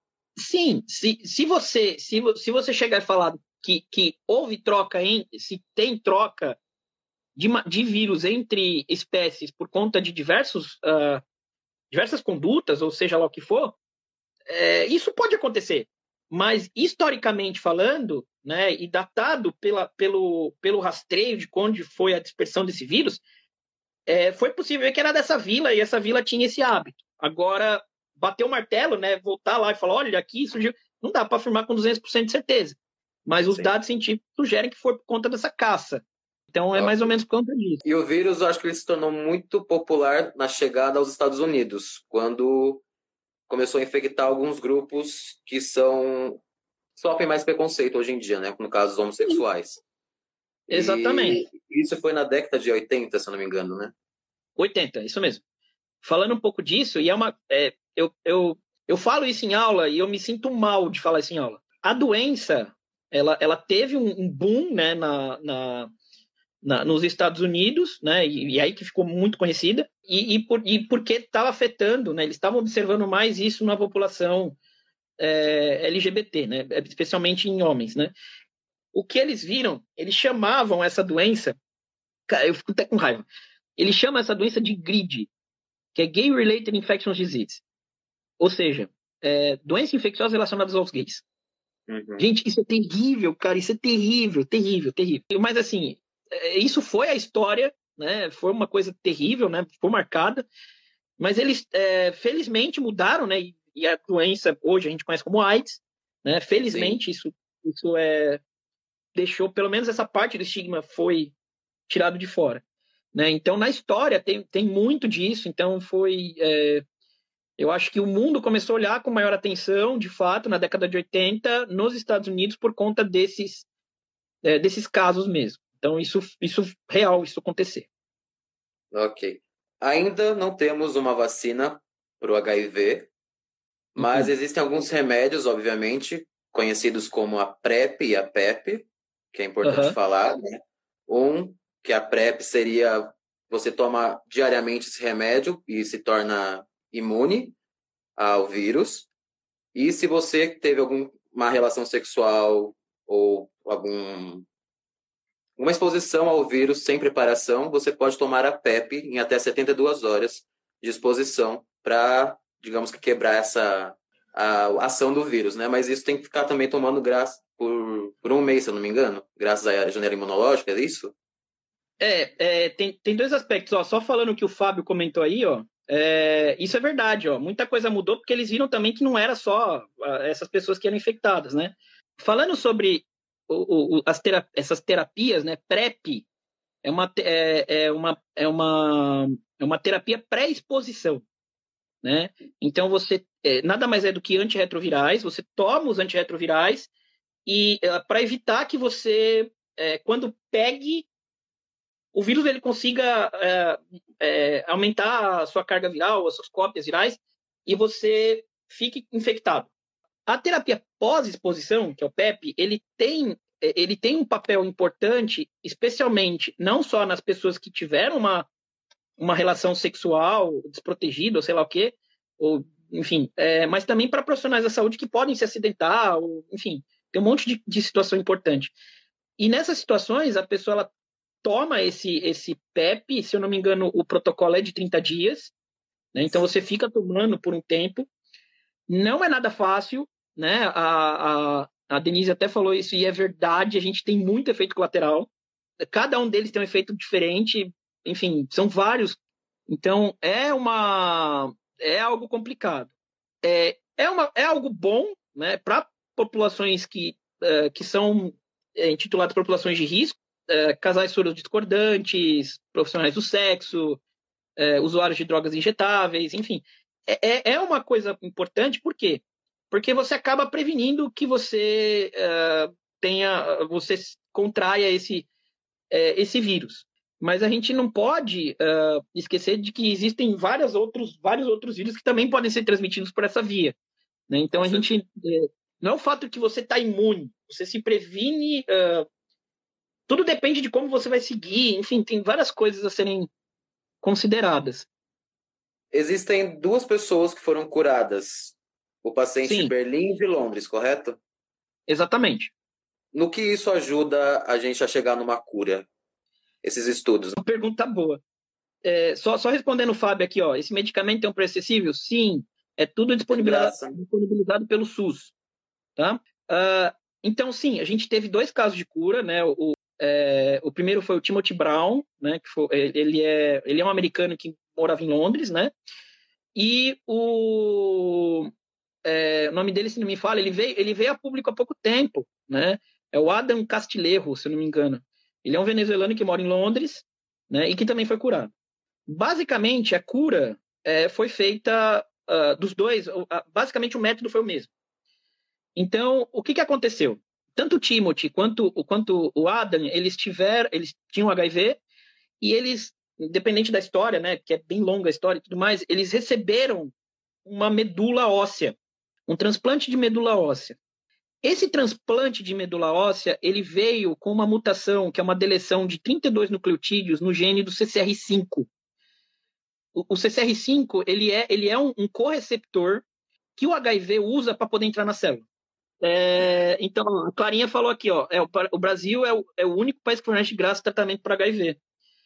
Sim, se, se você se, se você chegar e falar que, que houve troca, em, se tem troca de, de vírus entre espécies por conta de diversos, uh, diversas condutas, ou seja lá o que for, é, isso pode acontecer. Mas, historicamente falando, né, e datado pela, pelo, pelo rastreio de onde foi a dispersão desse vírus, é, foi possível ver que era dessa vila e essa vila tinha esse hábito. Agora, bater o martelo, né, voltar lá e falar, olha, aqui surgiu, não dá para afirmar com 200% de certeza. Mas os Sim. dados científicos sugerem que foi por conta dessa caça. Então é mais ou menos por conta disso. E o vírus, eu acho que ele se tornou muito popular na chegada aos Estados Unidos, quando começou a infectar alguns grupos que são sofrem mais preconceito hoje em dia, né? No caso, os homossexuais. Exatamente. E isso foi na década de 80, se eu não me engano, né? 80, isso mesmo. Falando um pouco disso, e é uma. É, eu, eu, eu falo isso em aula e eu me sinto mal de falar isso em aula. A doença, ela, ela teve um, um boom né, na, na, na, nos Estados Unidos, né, e, e, aí que ficou muito conhecida, e, e, por, e porque estava afetando, né, eles estavam observando mais isso na população é, LGBT, né, especialmente em homens, né. O que eles viram, eles chamavam essa doença, eu fico até com raiva, eles chamam essa doença de GRID, que é Gay Related Infectious Disease. Ou seja, é, doenças infecciosas relacionadas aos gays. Uhum. Gente, isso é terrível, cara, isso é terrível, terrível, terrível. Mas assim, isso foi a história, né? Foi uma coisa terrível, né? Foi marcada. Mas eles, é, felizmente, mudaram, né? E, e, a doença hoje a gente conhece como AIDS, né? Felizmente, isso, isso é deixou pelo menos essa parte do estigma foi tirado de fora, né? Então, na história tem, tem muito disso. Então, foi é, eu acho que o mundo começou a olhar com maior atenção, de fato, na década de 80, nos Estados Unidos, por conta desses, é, desses casos mesmo. Então, isso, isso real, isso acontecer. Ok. Ainda não temos uma vacina para o HIV, mas uhum. existem alguns remédios, obviamente, conhecidos como a PrEP e a PEP, que é importante uhum. falar. Né? Um, que a PrEP seria você toma diariamente esse remédio e se torna imune ao vírus. E se você teve alguma relação sexual ou algum uma exposição ao vírus sem preparação, você pode tomar a PEP em até 72 horas de exposição para, digamos que, quebrar essa a ação do vírus, né? Mas isso tem que ficar também tomando graça por, por um mês, se eu não me engano, graças à janela imunológica, é isso? É, é tem, tem dois aspectos, ó. Só falando que o Fábio comentou aí, ó. É, isso é verdade, ó. Muita coisa mudou porque eles viram também que não era só essas pessoas que eram infectadas, né? Falando sobre o, o, as terap essas terapias, né? PrEP é uma, é, é uma, é uma, é uma terapia pré-exposição, né? Então você é, nada mais é do que antirretrovirais. Você toma os antirretrovirais e é, para evitar que você, é, quando pegue o vírus ele consiga é, é, aumentar a sua carga viral, as suas cópias virais, e você fique infectado. A terapia pós-exposição, que é o PEP, ele tem, ele tem um papel importante, especialmente não só nas pessoas que tiveram uma, uma relação sexual desprotegida, ou sei lá o quê, ou, enfim, é, mas também para profissionais da saúde que podem se acidentar, ou, enfim, tem um monte de, de situação importante. E nessas situações, a pessoa ela toma esse, esse PEP, se eu não me engano, o protocolo é de 30 dias, né? então você fica tomando por um tempo. Não é nada fácil, né? A, a, a Denise até falou isso, e é verdade, a gente tem muito efeito colateral. Cada um deles tem um efeito diferente, enfim, são vários. Então, é uma é algo complicado. É, é, uma, é algo bom né, para populações que, uh, que são é, intituladas populações de risco, é, casais surdos discordantes, profissionais do sexo, é, usuários de drogas injetáveis, enfim. É, é uma coisa importante, por quê? Porque você acaba prevenindo que você uh, tenha, você contraia esse, uh, esse vírus. Mas a gente não pode uh, esquecer de que existem vários outros, vários outros vírus que também podem ser transmitidos por essa via. Né? Então a gente é, não é o fato que você está imune, você se previne. Tudo depende de como você vai seguir. Enfim, tem várias coisas a serem consideradas. Existem duas pessoas que foram curadas. O paciente Sim. de Berlim e de Londres, correto? Exatamente. No que isso ajuda a gente a chegar numa cura? Esses estudos. Uma pergunta boa. É, só, só respondendo o Fábio aqui, ó. Esse medicamento tem um preço acessível? Sim. É tudo disponibilizado, disponibilizado pelo SUS. Tá? Uh, então, sim, a gente teve dois casos de cura, né? O, é, o primeiro foi o Timothy Brown, né? Que foi, ele, é, ele é um americano que morava em Londres, né? E o, é, o nome dele, se não me fala, ele veio, ele veio a público há pouco tempo, né? É o Adam Castilheiro, se não me engano. Ele é um venezuelano que mora em Londres, né? E que também foi curado. Basicamente, a cura é, foi feita uh, dos dois. Uh, basicamente, o método foi o mesmo. Então, o que, que aconteceu? Tanto o Timothy quanto, quanto o Adam, eles tiveram, eles tinham HIV e eles, independente da história, né, que é bem longa a história e tudo mais, eles receberam uma medula óssea, um transplante de medula óssea. Esse transplante de medula óssea, ele veio com uma mutação, que é uma deleção de 32 nucleotídeos no gene do CCR5. O, o CCR5, ele é, ele é um, um correceptor que o HIV usa para poder entrar na célula. É, então, a Clarinha falou aqui, ó, é, o, Brasil é o, é o único país que fornece de graça tratamento para HIV.